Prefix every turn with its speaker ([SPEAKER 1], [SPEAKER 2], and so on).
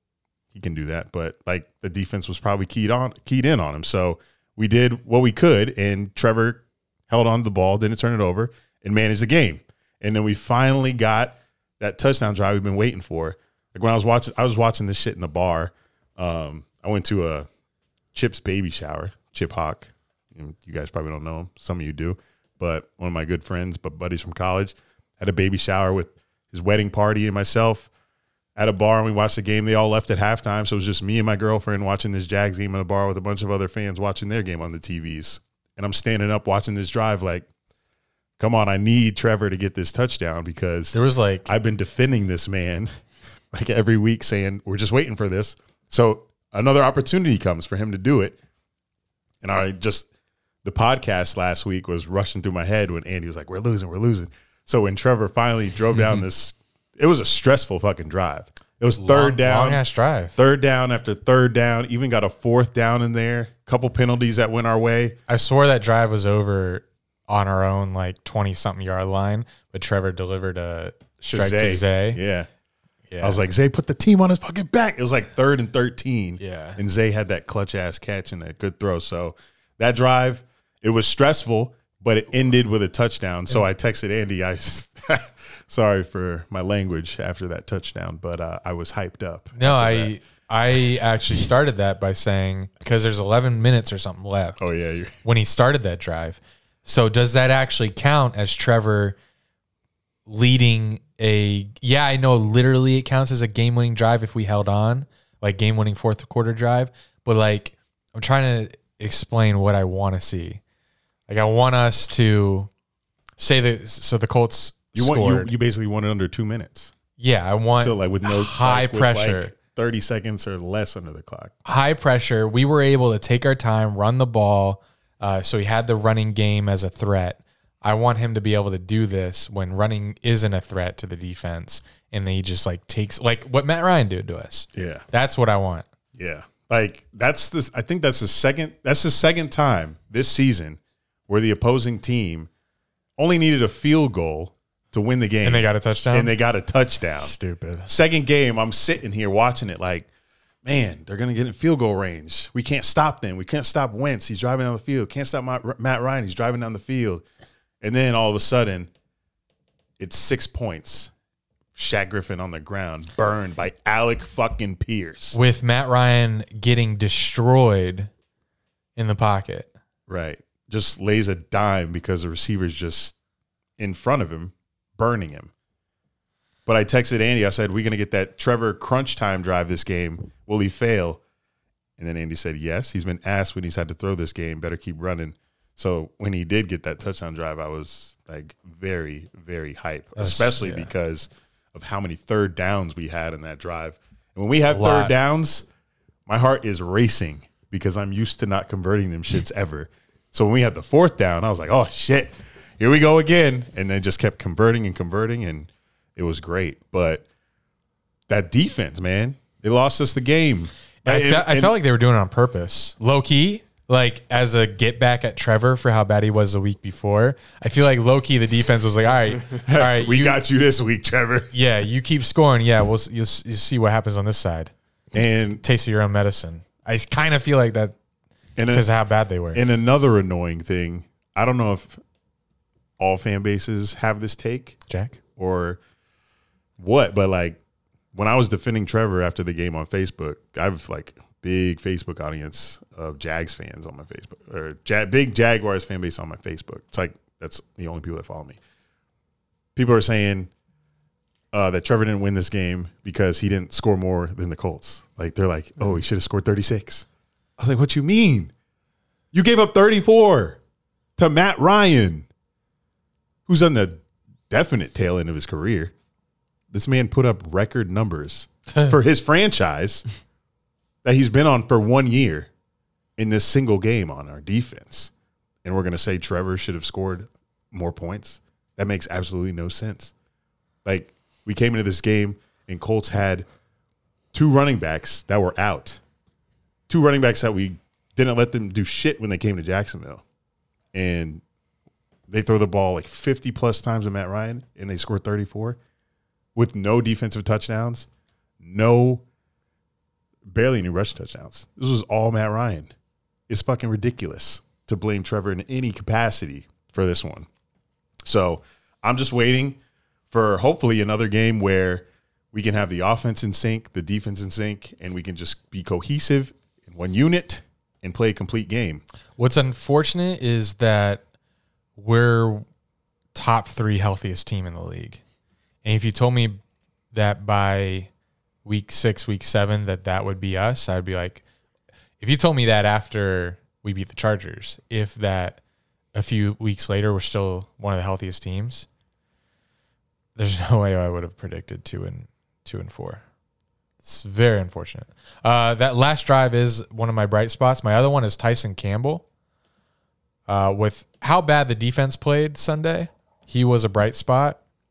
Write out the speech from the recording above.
[SPEAKER 1] he can do that, but like the defense was probably keyed on keyed in on him. So we did what we could, and Trevor held on to the ball, didn't turn it over, and managed the game. And then we finally got that touchdown drive we've been waiting for. Like when I was watching, I was watching this shit in the bar. Um, I went to a Chip's baby shower. Chip Hawk, and you guys probably don't know him. Some of you do, but one of my good friends, but buddies from college, had a baby shower with his wedding party and myself at a bar, and we watched the game. They all left at halftime, so it was just me and my girlfriend watching this Jags game in a bar with a bunch of other fans watching their game on the TVs. And I'm standing up watching this drive, like, come on, I need Trevor to get this touchdown because
[SPEAKER 2] There was like
[SPEAKER 1] I've been defending this man like every week saying we're just waiting for this. So another opportunity comes for him to do it. And I just the podcast last week was rushing through my head when Andy was like, We're losing, we're losing. So when Trevor finally drove down this it was a stressful fucking drive. It was
[SPEAKER 2] long-
[SPEAKER 1] third down
[SPEAKER 2] long ass drive.
[SPEAKER 1] third down after third down, even got a fourth down in there, couple penalties that went our way.
[SPEAKER 2] I swore that drive was over on our own like twenty something yard line, but Trevor delivered a strike to Zay.
[SPEAKER 1] Yeah.
[SPEAKER 2] Yeah.
[SPEAKER 1] I was like, Zay put the team on his fucking back. It was like third and 13.
[SPEAKER 2] Yeah.
[SPEAKER 1] And Zay had that clutch ass catch and that good throw. So that drive, it was stressful, but it ended with a touchdown. So I texted Andy, I sorry for my language after that touchdown, but uh, I was hyped up.
[SPEAKER 2] no, I I actually started that by saying because there's 11 minutes or something left
[SPEAKER 1] Oh, yeah. you
[SPEAKER 2] when he started that drive. So does that actually count as Trevor leading a? Yeah, I know. Literally, it counts as a game-winning drive if we held on, like game-winning fourth quarter drive. But like, I'm trying to explain what I want to see. Like, I want us to say that. So the Colts
[SPEAKER 1] you,
[SPEAKER 2] scored.
[SPEAKER 1] want, you, you basically want it under two minutes.
[SPEAKER 2] yeah, I want
[SPEAKER 1] So, like, with no
[SPEAKER 2] High
[SPEAKER 1] like, with, like,
[SPEAKER 2] pressure.
[SPEAKER 1] 30 seconds or less under the clock.
[SPEAKER 2] high pressure. We were able to take our time, run the ball. Uh, so he had the running game as a threat. I want him to be able to do this when running isn't a threat to the defense, and he just like takes like what Matt Ryan did to us.
[SPEAKER 1] Yeah.
[SPEAKER 2] That's what I want.
[SPEAKER 1] Yeah. Like that's the I think that's the second that's the second time this season where the opposing team only needed a field goal to win the game.
[SPEAKER 2] And they got a touchdown.
[SPEAKER 1] and they got a touchdown.
[SPEAKER 2] stupid.
[SPEAKER 1] Second game, I'm sitting here watching it like, man, they're gonna get in field goal range. We can't stop them. We can't stop Wentz. He's driving down the field. Can't stop my, Matt Ryan. He's driving down the field. And then all of a sudden, it's six points. Shaq Griffin on the ground, burned by Alec fucking Pierce.
[SPEAKER 2] With Matt Ryan getting destroyed in the pocket.
[SPEAKER 1] Right. Just lays a dime because the receiver's just in front of him, burning him. But I texted Andy, I said, We're gonna get that Trevor crunch time drive this game. Will he fail? And then Andy said, Yes. He's been asked when he's had to throw this game, better keep running. So when he did get that touchdown drive, I was like very, very hype.
[SPEAKER 2] That's-
[SPEAKER 1] especially
[SPEAKER 2] yeah.
[SPEAKER 1] because of how many third downs we had in that drive. And when we have
[SPEAKER 2] A lot.
[SPEAKER 1] third downs, my heart is racing because I'm used to not converting them shits ever. So when we had the fourth down, I was like, oh shit, here we go again. And then just kept converting and converting, and it was great. But that defense, man, they lost us the game.
[SPEAKER 2] I,
[SPEAKER 1] And-
[SPEAKER 2] fe- I
[SPEAKER 1] and-
[SPEAKER 2] felt like they were doing it on purpose, low key. Like as a get back at Trevor for how bad he was the week before. I feel like low key the defense was like, all right, all right,
[SPEAKER 1] we
[SPEAKER 2] you-
[SPEAKER 1] got you this week, Trevor.
[SPEAKER 2] Yeah, you keep scoring. Yeah, we'll s- you'll, s- you'll see what happens on this side.
[SPEAKER 1] And
[SPEAKER 2] Taste of your own medicine. I kind of feel like that
[SPEAKER 1] and
[SPEAKER 2] because how bad they were.
[SPEAKER 1] And another annoying thing, I don't know if all fan bases have this take.
[SPEAKER 2] Jack,
[SPEAKER 1] or what, but like when I was defending Trevor after the game on Facebook, I have like big Facebook audience of Jags fans on my Facebook or ja- big Jaguars fan base on my Facebook. It's like that's the only people that follow me. People are saying uh, that Trevor didn't win this game because he didn't score more than the Colts. Like they're like, oh, he should have scored 36. I was like, what you mean? You gave up 34 to Matt Ryan, who's on the definite tail end of his career. This man put up record numbers for his franchise that he's been on for one year in this single game on our defense. And we're going to say Trevor should have scored more points. That makes absolutely no sense. Like, we came into this game and Colts had two running backs that were out, two running backs that we didn't let them do shit when they came to Jacksonville. And they throw the ball like 50 plus times to Matt Ryan and they score 34 with no defensive touchdowns, no barely any rushing touchdowns. This was all Matt Ryan. It's fucking ridiculous to blame Trevor in any capacity for this one. So I'm just waiting for hopefully another game where we can have the offense in sync, the defense in sync, and we can just be cohesive in one unit and play a complete game.
[SPEAKER 2] What's unfortunate is that we're top three healthiest team in the league. And if you told me that by week six, week seven, that that would be us, I'd be like, if you told me that after we beat the Chargers, if that a few weeks later we're still one of the healthiest teams, there's no way I would have predicted two and two and four. It's very unfortunate. Uh, that last drive is one of my bright spots. My other one is Tyson Campbell. Uh, with how bad the defense played Sunday, he was a bright spot.